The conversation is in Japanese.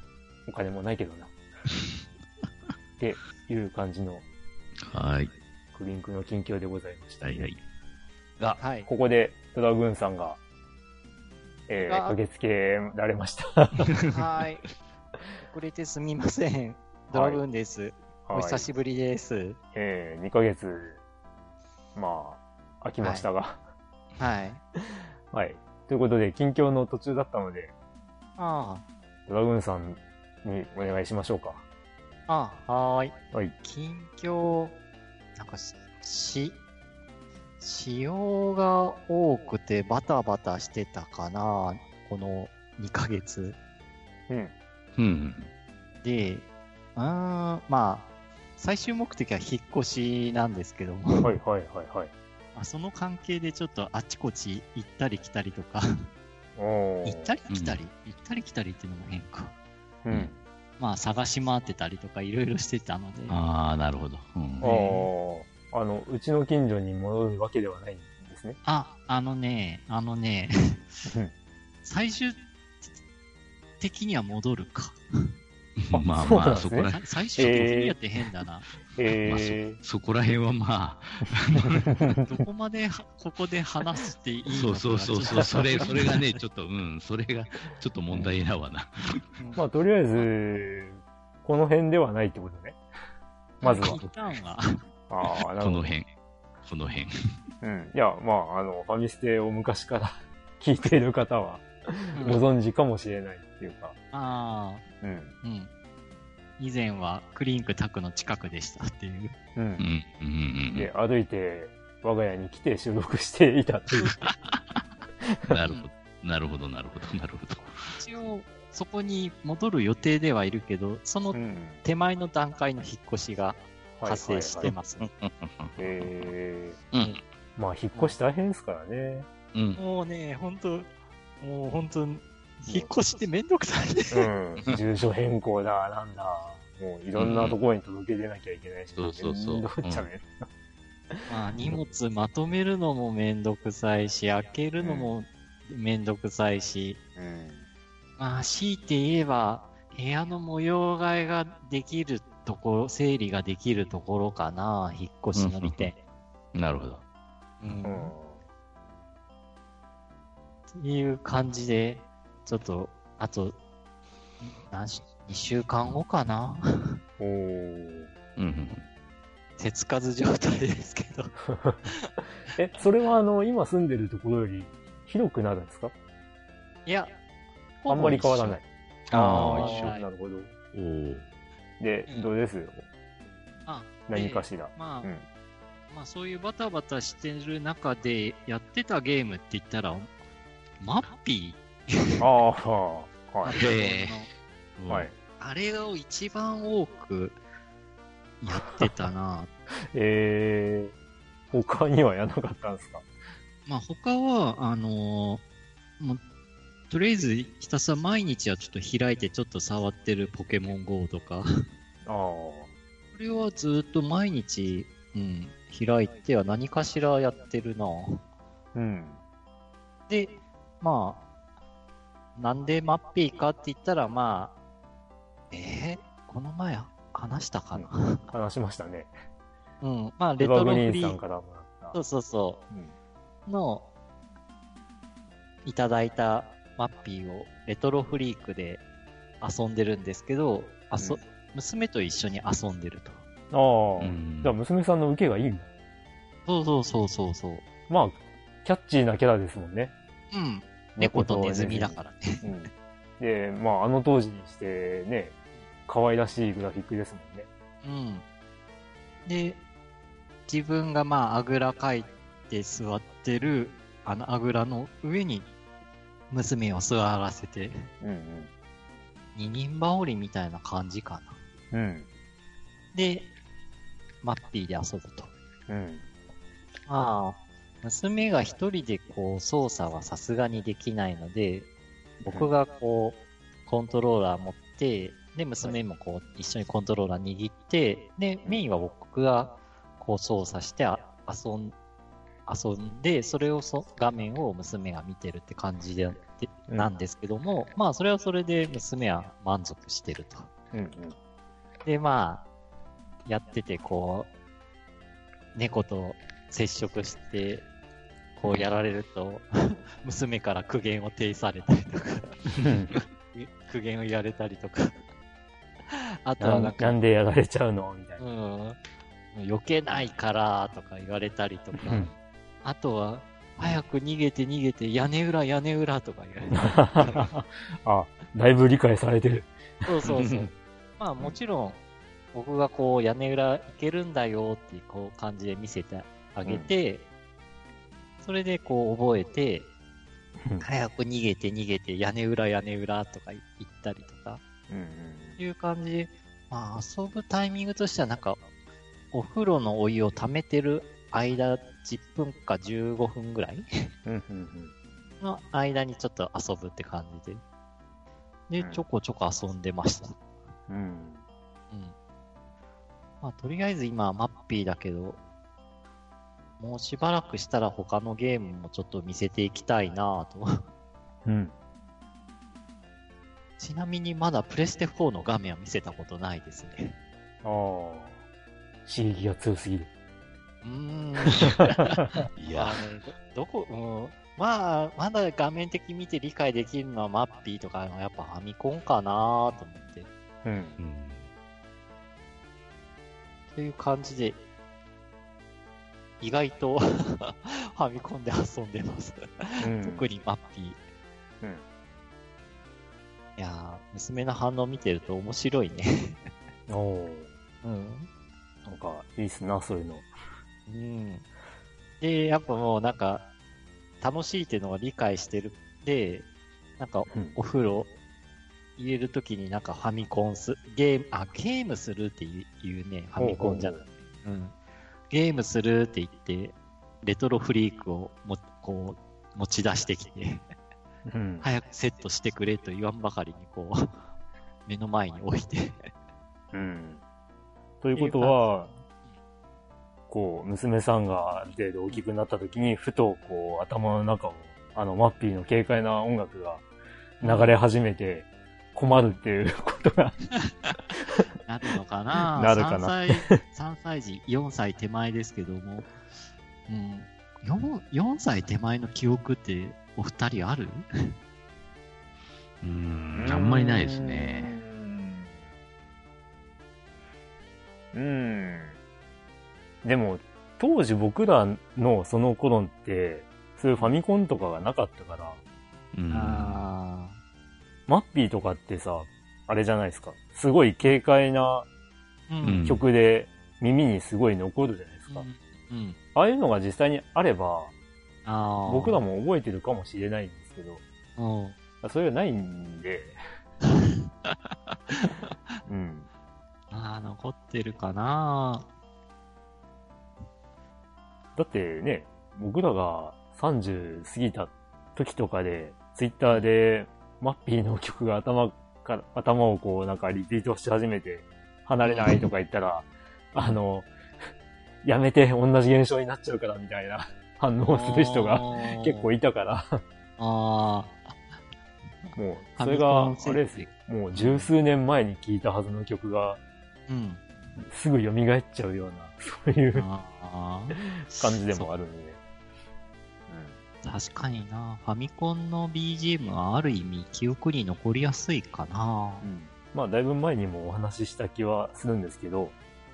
お金もないけどな。っていう感じのはい。クリンクの近況でございました。はいはい。はい。ここで、戸田軍さんが、えーあ駆けつけられました。はい。遅れてすみません。ドラグーンです。 お久ぶり。しぶりです。えー、2ヶ月、まあ、空きましたが。はい。はい。ということで、近況の途中だったので、あドラグーンさんにお願いしましょうか。あ、ああ、はーい。はい。近況、なんかし、し、使用が多くてバタバタしてたかな。この2ヶ月。うん。うん。で、うーん、まあ、最終目的は引っ越しなんですけども、はいはいはいはい。まあその関係でちょっとあちこち行ったり来たりとか、おー行ったり来たり、行ったり来たりっていうのも変か。うん。まあ、探し回ってたりとかいろいろしてたので、ああ、なるほど。うんああ。あの、うちの近所に戻るわけではないんですね。あ、あのね、あ のね、最終的には戻るか。あ まあそうなんでまあ、すねそこら、最終的にはって変だな。えそこら辺はまどこまではここで話していいあ、そのうかそうそうそう、ちょそっとれ、それがね、ちょっと、うん、それが、ちょっと問題だわな。うんまあ、とりあえず、この辺ではないってことね。まずは。一旦は、ああ、なこるのほど。辺。この辺。うん。いや、まあ、あの、ファミステを昔から 聞いている方は、うんご存知かもしれないっていうか。ああ、うん。うん。以前はクリンクタクの近くでしたっていう。う。うんん、うん、で、歩いて、我が家に来て収録していたという。うん。なるほど。なるほど、なるほど、なるほど。一応、そこに戻る予定ではいるけど、そのん。手前の段階の引っ越しが発生してまます。えーうん、まあ、引っ越し大変ですからね。うん。もうね、本当もう本当引っ越しってめんどくさいね。うん。住所変更だ、なんだ。もういろんなところに届け出なきゃいけないし、うんそうそうそう面倒っちゃね。 まあ、荷物まとめるのもめんどくさいし、開けるのもめんどくさいし、うん。まあ、強いて言えば、部屋の模様替えができるところ、整理ができるところかな、引っ越しの利点。なるほど。うんうん。っていう感じで、ちょっと、あと、何し、2週間後かな。おーうんうん。手つかず状態ですけど。え、それはあの、今住んでるところより広くなるんですかいや、。あんまり変わらないい。ああ、ー一緒緒。はいなるほど。おーでう、んどうですよ。あ何かしら。まあ、うんまあそういうバタバタしてる中でやってたゲームって言ったら、マッピああ、はー、い。へうんはい。。あれを一番多くやってたな。 えー、他にはやらなかったんですかまあ他は、あのーもうとりあえずひたすら毎日はちょっと開いてちょっと触ってるポケモン GO とか、こああ、れはずっと毎日、うん、開いては何かしらやってるな。うん。で、まあ、なんでマッピーかって言ったら、まあ、えーこの前話したかな。話しましたね。うん、まあ、レレバトログフリーリンさんー、からもらっそた。うそうそうんう、の、いただいたマッピーをレトロフリークで遊んでるんですけど、あそうん娘と一緒に遊んでると。ああ、うんじゃあ娘さんの受けがいいんだ。そうそうそうそうそう。まあ、キャッチーなキャラですもんね。うん、猫とネズミだからね。うんで、まあ、あの当時にしてね、可愛らしいグラフィックですもんね。うん。で、自分がまあ、あぐらかいて座ってる、あの、あぐらの上に、娘を座らせて、うん二人羽織みたいな感じかうん。な。うん。で、マッピーで遊ぶと。うん。ああ、娘が一人でこう、操作はさすがにできないので、僕がこう、コントローラー持って、で、娘もこう、一緒にコントローラー握って、で、メインは僕がこう操作してあ遊ん、遊んで、それをそ、画面を娘が見てるって感じで、でなんですけども、まあ、それはそれで娘は満足してると。うんうん。で、まあ、やってて、こう、猫と接触して、こうやられると、 娘から苦言を呈されたりとか。苦言を言われたりとか。あとはな なんん か、なんでやられちゃうのみたいな。うん。避けないからとか言われたりとか。あとは、早く逃げて逃げて、屋根裏屋根裏とか言われたあ、 だいぶ理解されてる。り。そうそうそう。まあもちろん、僕がこう屋根裏行けるんだよっていうこう感じで見せてあげて、それでこう覚えて、うん早く逃げて逃げて屋根裏屋根裏とか言ったりとか。いう感じで、まあ、遊ぶタイミングとしては、なんか、お風呂のお湯を溜めてる間、10分か15分ぐらいうんうんうん。の間にちょっと遊ぶって感じで。うで、んちょこちょこ遊んでました。うん。うん。まあ、とりあえず今はマッピーだけど、もうしばらくしたら他のゲームもちょっと見せていきたいなぁと。 うん。ちなみにまだプレステ4の画面は見せたことないですね。ああ。刺激が強すぎる。うー ん。いいやや、どどこ、うん、まあ、まだ画面的見て理解できるのはマッピーとか、やっぱファミコンかなと思って。うん。うんという感じで、意外と ファミコンで遊んでます。特にマッピー。うんいやー娘の反応見てると面白いね。に。おお。うん。なんか、いいっすな、そういうの。うん。で、やっぱもうなんか、楽しいっていうのは理解してるんで、なんかうんお風呂入れるときになんかファミコンす、ゲーム、あ、ゲームするっていういうね、ファミコンじゃない。うん。ゲームするって言って、レトロフリークをも、こう、持ち出してきて、うん。早くセットしてくれと言わんばかりにこう、 目の前に置いて。うん。ということは、こう、娘さんがある程度大きくなった時に、ふと、こう、頭の中を、あの、マッピーの軽快な音楽が流れ始めて、困るっていうことが、 なるのかななるかな3歳、 三歳児、4歳手前ですけども、うん、4, 4歳手前の記憶ってお二人あるうーん、あんまりないですね。うーん。うん。でも、当時僕らのその頃って、そういうファミコンとかがなかったから、うん。あマッピーとかってさ、あれじゃないですか。すごい軽快なあ。うん曲で耳にすごい残るじゃないですか。うん。ああいうのが実際にあれば、ああ。僕らも。も覚えてるかもしれないんですけど、うん。それがないん で、うん。ああ、残ってるかなだってね、僕らが30過ぎた時とかで、ツイッターでマッピーの曲が頭から、頭をこうなんかリピートし始めて、離れないとか言ったら、あの、やめて同じ現象になっちゃうからみたいな反応をする人が結構いいたから、あもう、あ。それが、ファミコあンれですよ。もう十数年前に聴いたはずの曲が、 うん。すぐ蘇っちゃうような、そういうああ。感じでもあるんで。確かになファミコンの BGM はある意味記憶に残りやすいかなうんまあ、だいぶ前にもお話しした気はするんですけど、